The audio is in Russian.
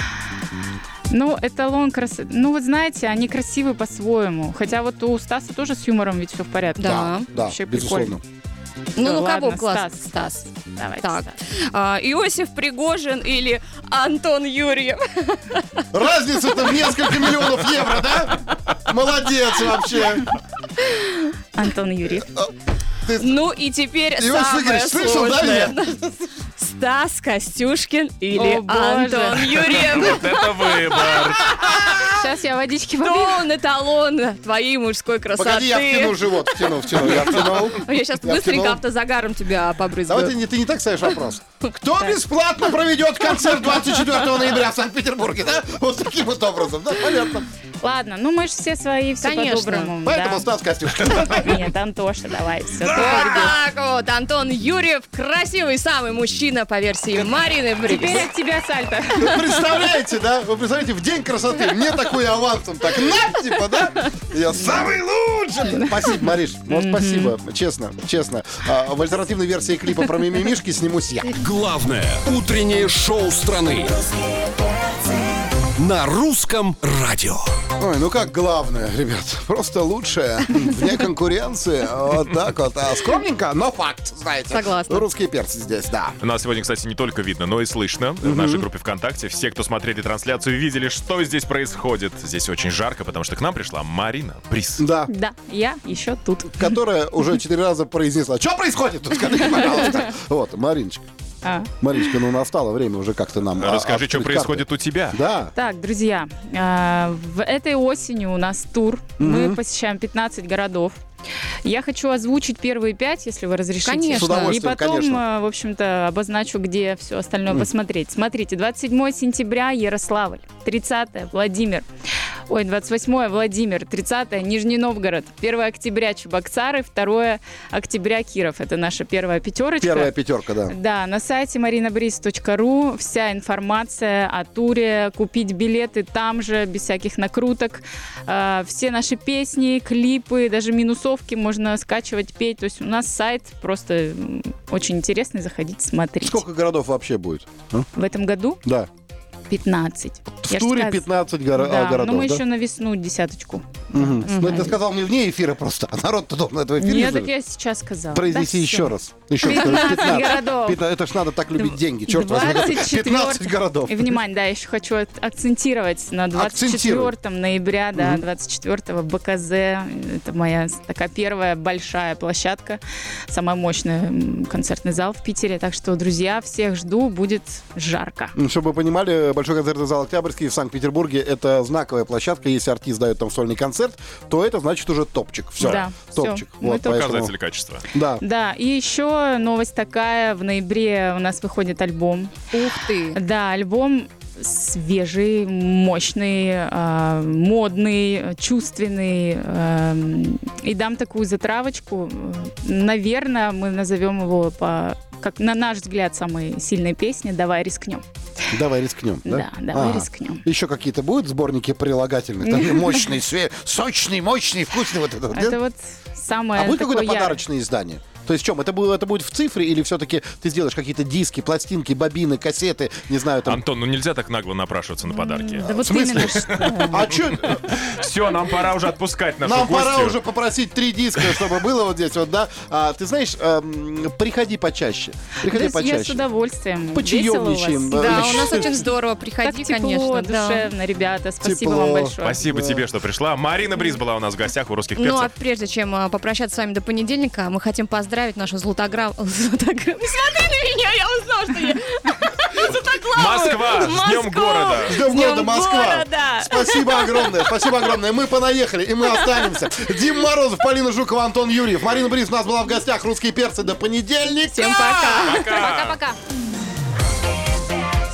Ну, эталон красоты. Ну, вот знаете, они красивы по-своему. Хотя вот у Стаса тоже с юмором ведь все в порядке. Да. Да, Вообще безусловно. Ну, ну ладно, кого класс? Стас. Давайте. Так. Стас. А, Иосиф Пригожин или Антон Юрьев. Разница-то в несколько миллионов евро, да? Молодец вообще. Антон Юрьев. Ну и теперь И вот самое Игорь, слышал, да, сложное. меня? Стас Костюшкин или О, боже. Антон Юрьев. Вот это выбор. А! Сейчас я водички попью. Кто он эталон твоей мужской красоты? Погоди, я втянул живот, втянул, втянул, я втянул. Я сейчас Я быстренько втянул. автозагаром тебя побрызгаю. Давай ты, не- ты не так ставишь вопрос. Кто бесплатно проведет концерт 24 ноября в Санкт-Петербурге, да? Вот таким вот образом, да, понятно. Ладно, ну мы же все свои, все Конечно. по-доброму. Поэтому да. Стас Костюшкин. Нет, Антоша, давай, все. Вот так вот, Антон Юрьев, красивый самый мужчина по версии Марины Теперь Брис. от тебя сальто. Вы представляете, да? Вы представляете, в день красоты мне такой авансом так на, типа, да? Я самый лучший! Спасибо, Мариш. Вот спасибо, честно, честно. А, В альтернативной версии клипа про мимимишки снимусь я. Главное утреннее шоу страны. на русском радио. Ой, ну как главное, ребят, просто лучшее, вне конкуренции, вот так вот, а скромненько, но факт, знаете. Согласна. Русские перцы здесь, да. Нас сегодня, кстати, не только видно, но и слышно в нашей группе ВКонтакте. Все, кто смотрели трансляцию, видели, что здесь происходит. Здесь очень жарко, потому что к нам пришла Марина Брис. Да, Да, я еще тут. которая уже четыре раза произнесла, что происходит тут, скажите, пожалуйста. Вот, Мариночка, А. Мариночка, ну настало время уже как-то нам... а, Расскажи, что открыть происходит у тебя. карты. Да. Так, друзья, а, в этой осенью у нас тур. Мы посещаем 15 городов. Я хочу озвучить первые пять, если вы разрешите. Конечно. С И удовольствием, потом, конечно. э, в общем-то, обозначу, где все остальное посмотреть. Смотрите, 27 сентября Ярославль, 30 Владимир, ой, 28 Владимир, 30 Нижний Новгород, 1 октября Чебоксары, 2 октября Киров. Это наша первая пятерочка. Первая пятерка, да. Да, на сайте marinabris.ru вся информация о туре, купить билеты там же, без всяких накруток. Э, Все наши песни, клипы, даже минусовки можно скачивать, петь. То есть у нас сайт просто м, очень интересный, заходите, смотрите. Сколько городов вообще будет? В этом году Да. 15. В Я ж туре сказ- 15 горо- Да, а, городов, но мы да? еще на весну десяточку. Мгм. Ну, это Остановим. ты сказал мне вне эфира просто, а народ-то должен этого эфира Нет, же- так Ну, я сейчас сказала. Произнеси Да еще всё. раз. Еще раз скажи, 15 городов. 15. Это ж надо так любить деньги, черт возьми. 24. 15 городов. И внимание, да, еще хочу ак- акцентировать на 24 ноября, да, 24 в БКЗ. Это моя с- такая первая большая площадка, самая мощная м, концертный зал в Питере. Так что, друзья, всех жду, будет жарко. Ну, Чтобы вы понимали, Большой концертный зал «Октябрьский» в Санкт-Петербурге — это знаковая площадка. Если артист дает там сольный концерт, то это значит уже топчик. Все, Да, всё. топчик. Ну, Вот, это поэтому- Показатель качества. Да. Да, и еще новость такая, в ноябре у нас выходит альбом Ух Э, ты. Да, альбом свежий, мощный, э, модный, чувственный. э, и дам такую затравочку. Наверное, мы назовем его по как на наш взгляд самой сильной песни «Давай рискнем». Давай рискнем, да? Да, давай Ага. рискнем. Еще какие-то будут сборники прилагательных? Там мощный, све- сочный, мощный, вкусный. Вот это, вот, нет? Это вот самое А будет такое какое-то яркое. подарочное издание? То есть в чем? Это будет, это будет в цифре или все-таки ты сделаешь какие-то диски, пластинки, бобины, кассеты, не знаю, там... Антон, ну нельзя так нагло напрашиваться на подарки. Да вот смысле? именно что. А чё? Все, нам пора уже отпускать нашу Нам пора гостью. уже попросить три диска, чтобы было вот здесь вот, да? А, ты знаешь, эм, приходи почаще. Приходи Да с- Я с почаще. удовольствием. Почаёмничаем, Весело у вас. Да, у нас очень здорово. Приходи, Так конечно. тепло, да. душевно, ребята. Спасибо Тепло. вам большое. Спасибо тебе, что пришла. Марина Бриз была у нас в гостях у русских Ну а перцев. прежде чем а, попрощаться с вами до понедельника, мы хотим поздравить нашу златограмм... Златограмм... Не смотри на меня, я узнала, что я... Златоглавую. Москва! С днем Москву! города! С Днем С днем города, Москва! города! Спасибо огромное, спасибо огромное. Мы понаехали, и мы останемся. Дим Морозов, Полина Жукова, Антон Юрьев, Марина Брис у нас была в гостях. Русские перцы до понедельника. Всем пока! Пока-пока!